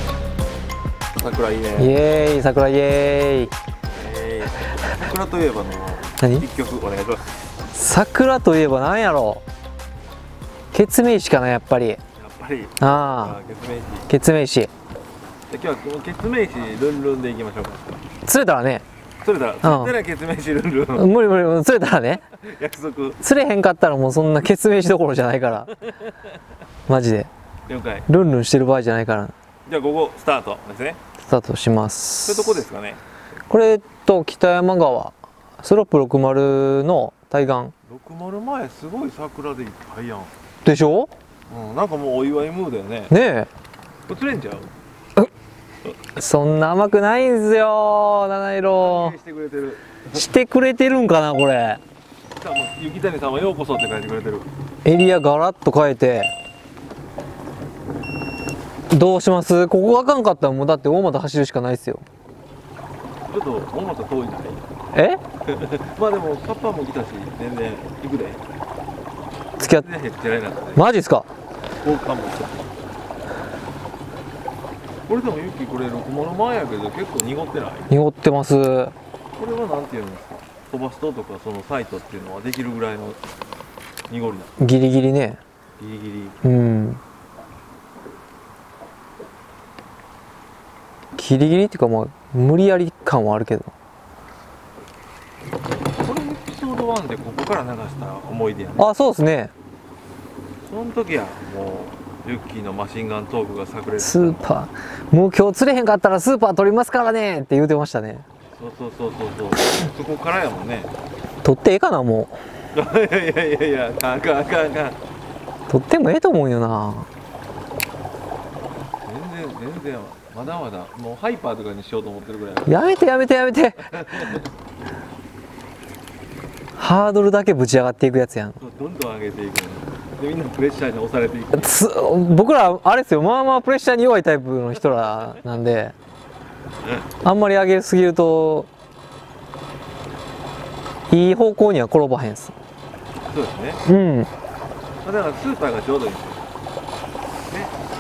桜イエーイ。えー、桜といえばの何？一曲お願いします。桜といえば何やろケツメイシかなやっぱり。やっぱり。ああ。ケツメイシ。ケツメイシ。で今日はこのケツメイシルンルンでいきましょうか。釣れたらね。それだ釣れたらケツメイシルンルン。無理無理釣れたらね。約束。釣れへんかったらもうそんなケツメイシどころじゃないから。マジで。了解。ルンルンしてる場合じゃないから。じゃあここスタートですねスタートしまそうす。いうとこですかね？これと北山川。スロープ60の対岸。60前すごい桜でいっぱいやん。でしょ？うん、なんかもうお祝いムードやね。ねこれ釣れんちゃう？えそんな甘くないんすよ七色。してくれてる。してくれてるんかなこれ。雪谷さんはようこそって書いてくれてる。エリアガラッと変えてどうします？ここあかんかったらもうだって大俣走るしかないっすよ。ちょっと大俣遠いない？え？まあでもカッパも来たし全然行くで。付き合っ全然へっちゃらになったね。マジっすか？交換もしたしこれでも雪これ6モの前やけど結構濁ってない？濁ってます。これはなんていうんですか？飛ばすととかそのサイトっていうのはできるぐらいの濁りなギリギリね。ギリギリ。うんギリギリっていうかまあ無理やり感はあるけど。これエピソード1でここから流した思い出やね。あそうですね。その時やもうユッキーのマシンガントークが炸裂スーパー。もう今日釣れへんかったらスーパー取りますからね。って言うてましたね。そうそうそうそうそう。そこからやもんね。取ってええかなもいやいやいやいやあかんあかんあかん。取ってもええと思うよな。全然全然まだまだもうハイパーとかにしようと思ってるぐらい。やめてやめてやめて。ハードルだけぶち上がっていくやつやん。どんどん上げていくの。でみんなプレッシャーに押されていく。つ僕らあれですよ。まあまあプレッシャーに弱いタイプの人らなんで。あんまり上げすぎるといい方向には転ばへんっす。そうですね。うん。だからスーパーがちょうどいいんですよ